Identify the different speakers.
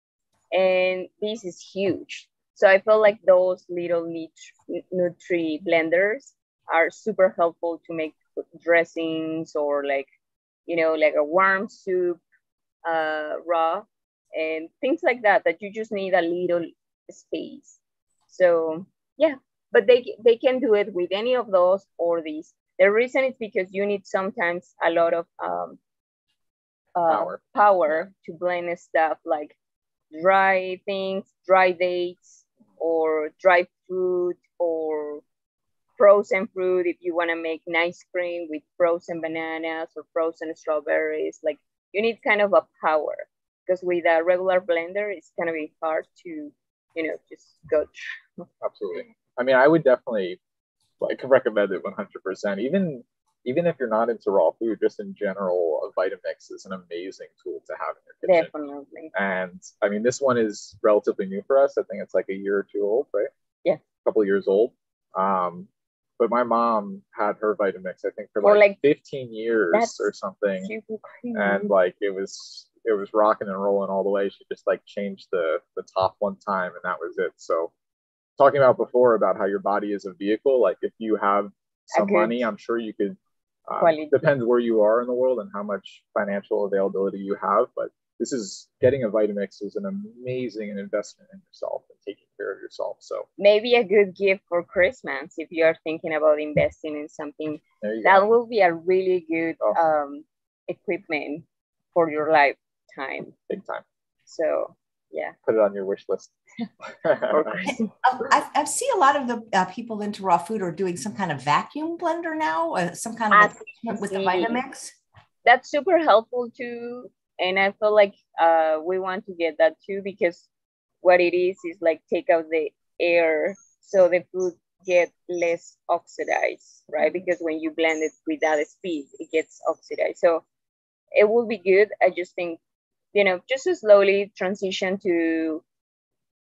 Speaker 1: And this is huge. So I feel like those little Nutri blenders are super helpful to make dressings or like, you know, like a warm soup, uh, raw, and things like that, that you just need a little space. So yeah, but they, they can do it with any of those or these. The reason is because you need sometimes a lot of um, uh,
Speaker 2: Power.
Speaker 1: power to blend stuff like dry things, dry dates, or dry fruit, or frozen fruit if you want to make ice cream with frozen bananas or frozen strawberries. Like you need kind of a power because with a regular blender, it's gonna be hard to, you know, just go.
Speaker 2: Absolutely. I mean, I would definitely like recommend it 100%. Even even if you're not into raw food, just in general, a Vitamix is an amazing tool to have in your kitchen.
Speaker 1: Definitely.
Speaker 2: And I mean, this one is relatively new for us. I think it's like a year or two old, right?
Speaker 1: Yeah.
Speaker 2: A couple years old. Um, but my mom had her Vitamix, I think, for like,
Speaker 1: like,
Speaker 2: 15 years or something. And like it was it was rocking and rolling all the way. She just like changed the the top one time and that was it. So talking about before about how your body is a vehicle, like if you have some money, I'm sure you could um, depends where you are in the world and how much financial availability you have. But this is getting a Vitamix is an amazing investment in yourself and taking care of yourself. So
Speaker 1: Maybe a good gift for Christmas if you are thinking about investing in something that
Speaker 2: go.
Speaker 1: will be a really good
Speaker 2: Oh.
Speaker 1: um, equipment for your lifetime.
Speaker 2: Big time.
Speaker 1: So yeah,
Speaker 2: Put it on your wish list.
Speaker 1: for Christmas.
Speaker 3: Uh, I, I see a lot of the uh, people into raw food are doing some kind of vacuum blender now, uh, some kind of with the. Vitamix.
Speaker 1: That's super helpful too, and I feel like uh, we want to get that too because what it is is like take out the air so the food get less oxidized, right? Because when you blend it with that speed, it gets oxidized. So it will be good. I just think, you know, just slowly transition to